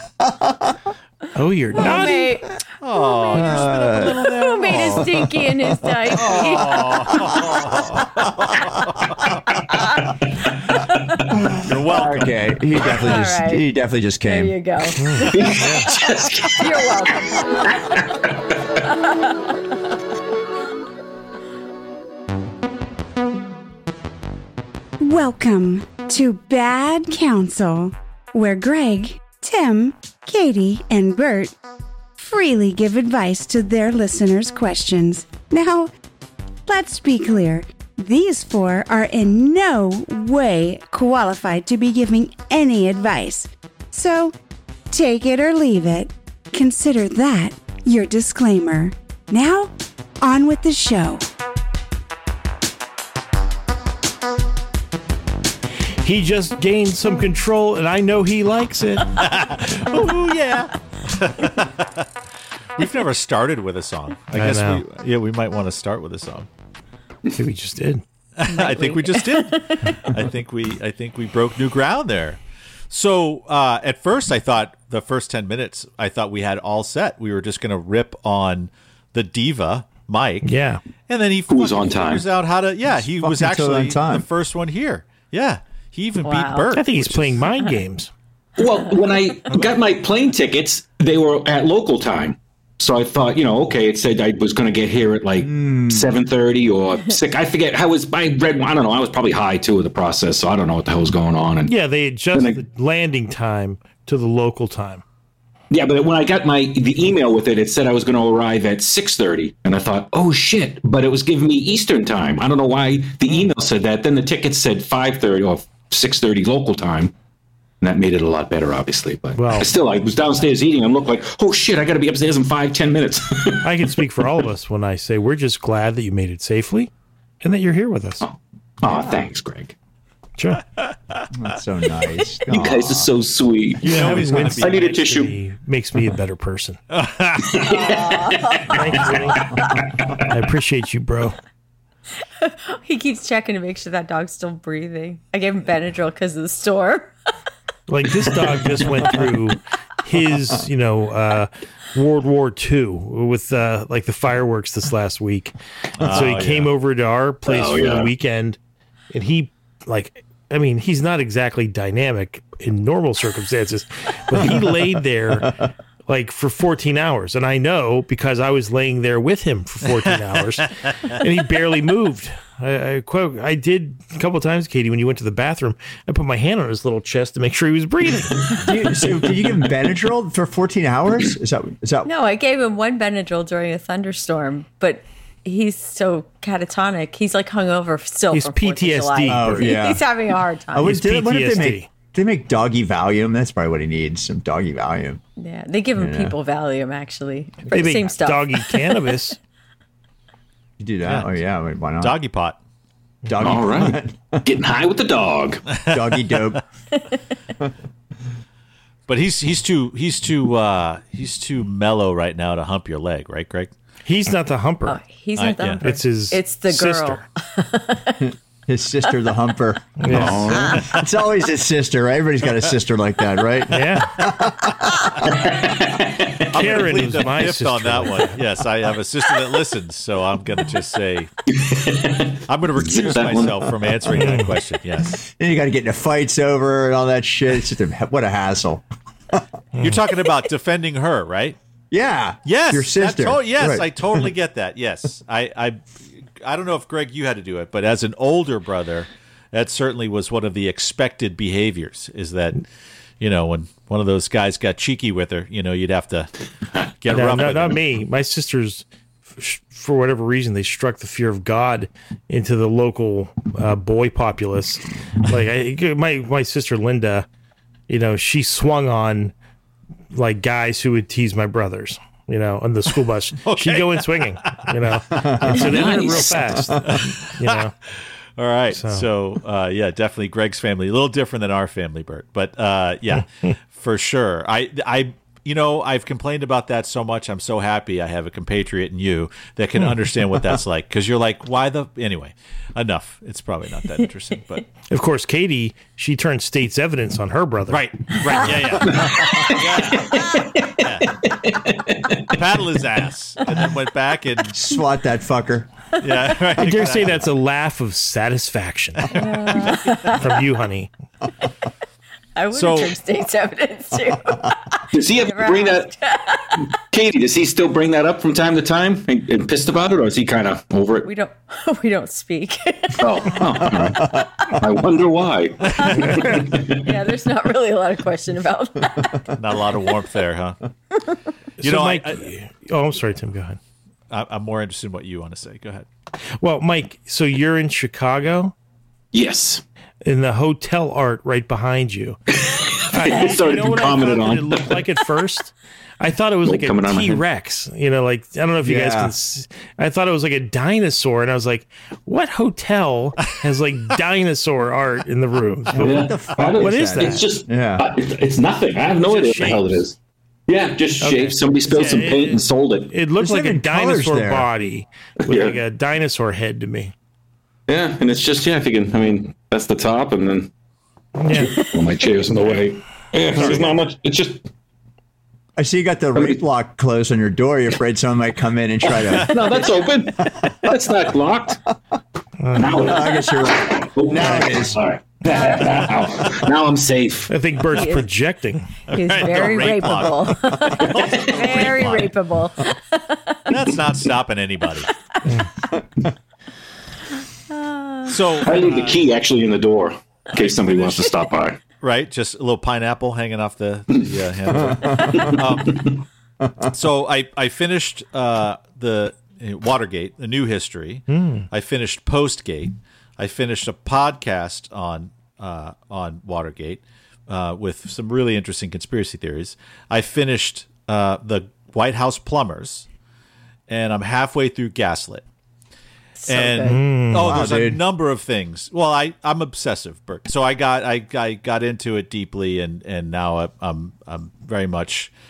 Oh, you're Who naughty. made, who made a stinky in his diaper? You're welcome. Okay, he definitely All just right. he definitely just There came. you go. You're welcome. Welcome to Bad Counsel, where Greg, Tim, Katie, and Bert freely give advice to their listeners' questions. Now, let's be clear. These four are in no way qualified to be giving any advice. So, take it or leave it. Consider that your disclaimer. Now, on with the show. He just gained some control, and I know he likes it. oh yeah. We've never started with a song. I, guess know. we yeah, we might want to start with a song. Maybe we just did. I think we just did. I think we I think we broke new ground there. So uh, at first I thought the first ten minutes I thought we had all set. We were just gonna rip on the diva Mike. Yeah. and then he Who was fucking on time. Figures out how to. Yeah, he was fucking totally actually on time. the first one here. Yeah, he even Wow. beat Bert. I think he's playing mind games. Well, when I got my plane tickets, they were at local time. So I thought, you know, okay, it said I was going to get here at like seven thirty or six. I forget. I was I read. I don't know. I was probably high too with the process, so I don't know what the hell was going on. And Yeah, they adjust Then I- the landing time to the local time. Yeah, but when I got my the email with it, it said I was going to arrive at six thirty, and I thought, oh shit! But it was giving me Eastern time. I don't know why the email said that. Then the ticket said five thirty or six thirty local time, and that made it a lot better, obviously. But Well- still, I was downstairs eating and looked like, oh shit! I got to be upstairs in five ten minutes. I can speak for all of us when I say we're just glad that you made it safely, and that you're here with us. oh, thanks, Greg. Sure. That's so nice. You guys are so sweet. You know he's gonna be- I need a tissue. Makes me a better person. Thank you, Winnie. I appreciate you, bro. He keeps checking to make sure that dog's still breathing. I gave him Benadryl because of the storm. Like this dog just went through his, you know, uh, World War II with uh, like the fireworks this last week. And so he came over to our place Ah, Oh, for yeah. the weekend, and he like. I mean, he's not exactly dynamic in normal circumstances, but he laid there like for 14 hours. And I know because I was laying there with him for 14 hours and he barely moved. I, I, quote, I did a couple times, Katie, when you went to the bathroom, I put my hand on his little chest to make sure he was breathing. Dude, so did you give him Benadryl for 14 hours? Is that is that? No, I gave him one Benadryl during a thunderstorm, but he's so catatonic. He's like hungover still. He's from 4th of PTSD. July. Oh, yeah. He's having a hard time. Oh, what, It's did, what if they PTSD. make they make doggy Valium? That's probably what he needs. Some doggy Valium. yeah, they give him people Valium actually. For They the make same stuff. Doggy cannabis. You do that? Oh yeah, wait, why not? Doggy pot. doggy, All right, getting high with the dog. doggy dope. But he's he's too he's too uh, he's too mellow right now to hump your leg, right, Greg? He's not the humper. Oh, he's I- not the yeah. hunter. it's his It's the girl. sister. His sister, the humper. Yeah. It's always his sister. Right? Everybody's got a sister like that, right? yeah. Karen Plead is the my fifth sister. on that one. Yes, I have a sister that listens, so I'm going to just say I'm going to recuse that one. myself from answering that question. Yes, Then you got to get into fights over and all that shit. It's just a, what a hassle. you're talking about defending her, right? Yeah. Yes, Your sister. that to- yes, I Right. totally get that. Yes, I, I, I don't know if Greg, you had to do it, but as an older brother, that certainly was one of the expected behaviors. Is that you know when one of those guys got cheeky with her, you know, you'd have to get No, rough. no, with not them. me. My sisters, f- for whatever reason, they struck the fear of God into the local uh, boy populace. Like I, my my sister Linda, you know, she swung on like guys who would tease my brothers. You know, on the school bus, she'd go in swinging. You know, and so they went real Nice. fast. You know, All right. So, uh, yeah, definitely Greg's family, a little different than our family, Bert. But uh, yeah, for sure. I I you know, I've complained about that so much. I'm so happy I have a compatriot in you that can understand what that's like. Because you're like, why the anyway? Enough. It's probably not that interesting, but Of course, Katie, she turned state's evidence on her brother. right, right, yeah, yeah. yeah. yeah. Paddle his ass, and then went back and Swat that fucker. yeah, right, I dare say that's a laugh of satisfaction from you, honey. I would So- have turned state's evidence too. Does he ever bring that? Katie, does he still bring that up from time to time and, and pissed about it, or is he kind of over it? we don't we don't speak. Oh, oh, all right. I wonder why. yeah, there's not really a lot of question about that. Not a lot of warmth there, huh? You So, know, I- Mike, oh, I'm sorry, Tim. Go ahead. I, I'm more interested in what you want to say. Go ahead. Well, Mike, so you're in Chicago Yes. in the hotel art right behind you. I, started to comment I thought on. that it looked like at first? I thought it was like coming on a my head. T Rex. You know, like I don't know if you guys Yeah. can. s- I thought it was like a dinosaur, and I was like, "What hotel has like dinosaur art in the rooms?" But What the fuck is that? It's just. Yeah. uh, it's nothing. I have no It's idea what just the hell it shapes. is. Yeah, just shapes. Somebody spilled Yeah, some it- paint it- and sold it. It looked There's like a even colors dinosaur there. body with Yeah. like a dinosaur head to me. Yeah, and it's just yeah. If you can, I mean, that's the top, and then Yeah. well, my chair's in the way. Yeah, there's not much. It's just I see you got the rape lock closed on your door. You're afraid someone might come in and try to. no. That's open. that's not locked. now it I guess you're right. is. Oh, now it is. All right. now, now I'm safe. I think Bert's projecting. He's very rape rapeable. very Rape rapeable. That's not stopping anybody. so I leave the key actually in the door in case somebody wants to stop by. right, just a little pineapple hanging off the, the uh, handle. Um, so I I finished uh, the uh, Watergate, the new history. I finished Postgate. I finished a podcast on uh, on Watergate uh, with some really interesting conspiracy theories. I finished uh, the White House plumbers, and I'm halfway through Gaslit. So and good. oh, there's dude. a number of things. Well, I I'm obsessive, Bert. So I got I, I got into it deeply, and and now I, I'm I'm very much.